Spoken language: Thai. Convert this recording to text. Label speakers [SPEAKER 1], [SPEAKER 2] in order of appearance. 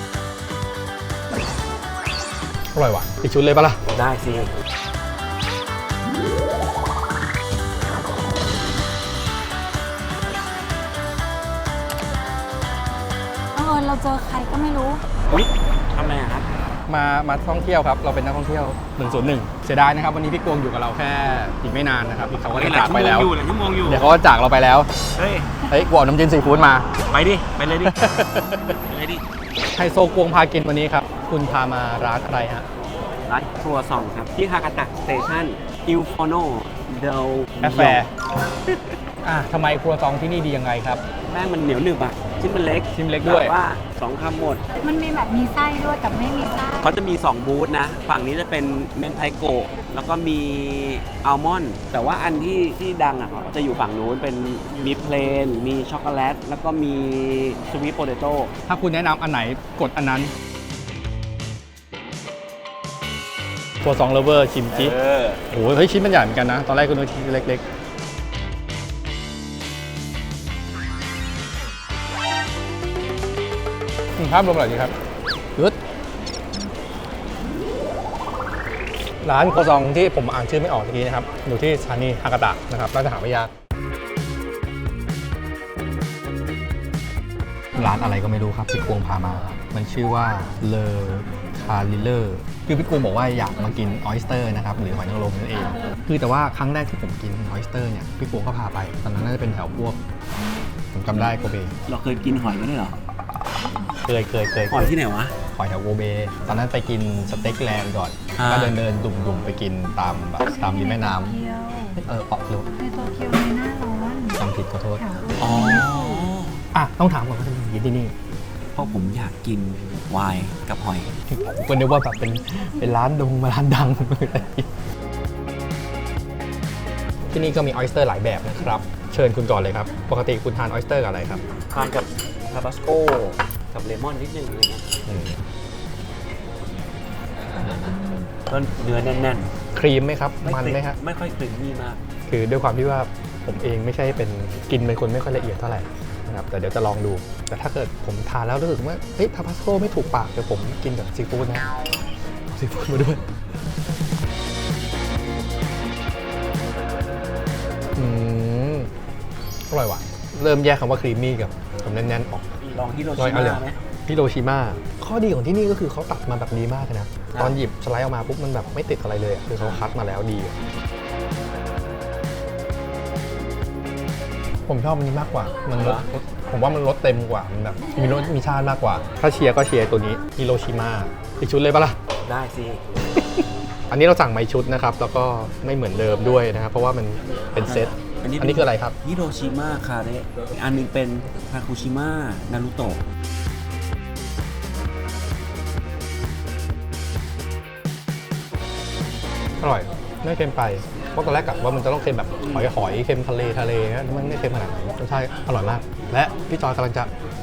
[SPEAKER 1] อร่อยว่ะอีกชุดเลยปะล่ะ
[SPEAKER 2] ได้สิ
[SPEAKER 3] เออเราเจอใครก็ไม่รู้
[SPEAKER 2] อุ๊ยทำไมอะครับ
[SPEAKER 1] มามาท่องเที่ยวครับ เราเป็นนักท่องเที่ยว 101 เสียดายนะครับ วันนี้พี่กวงอยู่กับเราแค่อีกไม่นานนะครับอีกเขาก็จะจากไปแล้ว
[SPEAKER 2] อยู่หลายชั่วโมงอยู่
[SPEAKER 1] เดี๋ยวเขาก็จากเราไปแล้ว
[SPEAKER 2] เฮ้ย
[SPEAKER 1] เฮ้ยกวงน้ำจิ้มซีฟู้ดมา
[SPEAKER 2] ไปดิ ไปเลยดิ ไปเลยดิ
[SPEAKER 1] ไฮโซกวงพากินวันนี้ครับ คุณพามาร้านอะไรฮะ
[SPEAKER 2] ร้านครัวซองครับที่ฮากาตะสเตชันอิลฟโนเดล
[SPEAKER 1] กาแฟอะทำไมครัวซองที่นี่ดียังไงครับ
[SPEAKER 2] แป้งมันเหนียวหนึบอะ ชิ้นมันเล็ก
[SPEAKER 1] ชิ้นเล็กด้วย
[SPEAKER 2] แต่ว่าสองคำหมด
[SPEAKER 3] มันมีแบบมีไส้ด้วยกับไม่มีไส้
[SPEAKER 2] เขาจะมี 2 บูธนะ ฝั่งนี้จะเป็นเมนไทโกะแล้วก็มีอัลมอนด์แต่ว่าอันที่ที่ดังอะจะอยู่ฝั่งนู้นเป็นมีเพลน มีช็อกโกแลต แล้วก็มีสวีทโปเตโต้
[SPEAKER 1] ถ้าคุณแนะนำอันไหนกดอันนั้นครัวซองเลเวอร์ชิมจิ
[SPEAKER 2] เออ
[SPEAKER 1] โอ้โหเฮ้ยชิ้นมันใหญ่เหมือนกันนะ ตอนแรกก็นึกว่าชิ้นเล็ก ภาพรวมอร่อยดีครับยุดร้านโคซองที่ผมอ่านชื่อไม่ออกเมื่อกี้นะครับ อยู่ที่สถานีฮากาตะนะครับน่าจะหาไม่ยาก ร้านอะไรก็ไม่รู้ครับพี่กวงพามา มันชื่อว่าเลอคาลิเลอร์คือพี่กวงบอกว่าอยากมากินออ s สเตอร์นะครับ หรือหอยนางรมนั่นเอง คือแต่ว่าครั้งแรกที่ผมกินออ s สเตอร์เนี่ยพี่กวงก็พาไป ตอนนั้นน่าจะเป็นแถวพวก ผมจำได้โกเบ
[SPEAKER 2] เราเคยกินหอยกันด้วยเหรอ
[SPEAKER 1] เคยเคยเคย
[SPEAKER 2] หอยที่ไหนวะ
[SPEAKER 1] หอยแถวโกเบ ตอนนั้นไปกินสเต็กแลนด์ก่อน
[SPEAKER 2] อ่า
[SPEAKER 1] ก็เดินเดินดุ่มๆไปกินตามแบบตามริมแม่น้
[SPEAKER 3] เที่ยวำ
[SPEAKER 1] เออออกเร็ว
[SPEAKER 3] ในโตเกียวในหน้าร้อน
[SPEAKER 1] จำผิดขอโทษ
[SPEAKER 3] แถว
[SPEAKER 2] อ๋อ
[SPEAKER 1] อะต้องถามก่อนว่าทำไมถึงกินที่นี่
[SPEAKER 2] เพราะผมอยากกินไวน์กับหอย
[SPEAKER 1] ผมก็นึกว่าแบบเป็นเป็นร้านดงมาร้านดัง ที่นี่ก็มีออ s สเตอร์หลายแบบนะครับ เชิญคุณก่อนเลยครับ ปกติคุณทานออ s สเตอร์กับอะไรครับ
[SPEAKER 2] ทานกับทาบาสโก กับเลมอนนิดนึงอะไรเงี้ยก็เนื้อแน่น
[SPEAKER 1] ครีมไหมครับ
[SPEAKER 2] ๆ
[SPEAKER 1] มันไหมครับ
[SPEAKER 2] ไม่ค่อยครีมมี่มาก
[SPEAKER 1] คือด้วยความที่ว่าผมเองไม่ใช่เป็นกินเป็นคนไม่ค่อยละเอียดเท่าไหร่นะครับแต่เดี๋ยวจะลองดู แต่ถ้าเกิดผมทานแล้วรู้สึกว่าเฮ้ยทาพาสโกไม่ถูกปากเดี๋ยวผมกินแบบซีฟู้ดนะซีฟู้ดมาด้วยอืมอร่อยว่ะ เริ่มแยกคำว่าครีมมี่กับกับแน่นๆออก
[SPEAKER 2] ลองฮิโร
[SPEAKER 1] ลอ
[SPEAKER 2] ชิ
[SPEAKER 1] ยเอาเลย
[SPEAKER 2] มาไหม
[SPEAKER 1] ฮิโรชิมาข้อดีของที่นี่ก็คือเขาตัดมาแบบดีมากเลยนะ ตอนหยิบสไลด์ออกมาปุ๊บมันแบบไม่ติดอะไรเลยอะคือเขาคัดมาแล้วดีอะผมชอบอันนี้มากกว่า มันรสผมว่ามันรสเต็มกว่า มันแบบมีรสมีชาติมากกว่า ถ้าเชียร์ก็เชียร์ตัวนี้ฮิโรชิมาอีกชุดเลยปะล่ะ
[SPEAKER 2] ได้สิ
[SPEAKER 1] อันนี้เราสั่งไม้ชุดนะครับ แล้วก็ไม่เหมือนเดิมด้วยนะครับ เพราะว่ามันเป็นเซต อันนี้คืออะไรครับ
[SPEAKER 2] ฮิโรชิมาคาเระอีกอันหนึงเป็นทาคุชิมะนารุโตะ
[SPEAKER 1] อร่อย ไม่เค็มไป เพราะตอนแรกกะว่ามันจะต้องเค็มแบบหอยหอยเค็มทะเลทะเลนะมันไม่เค็มขนาดนั้นรสชาติอร่อยมาก และพี่จอยกำลังจะ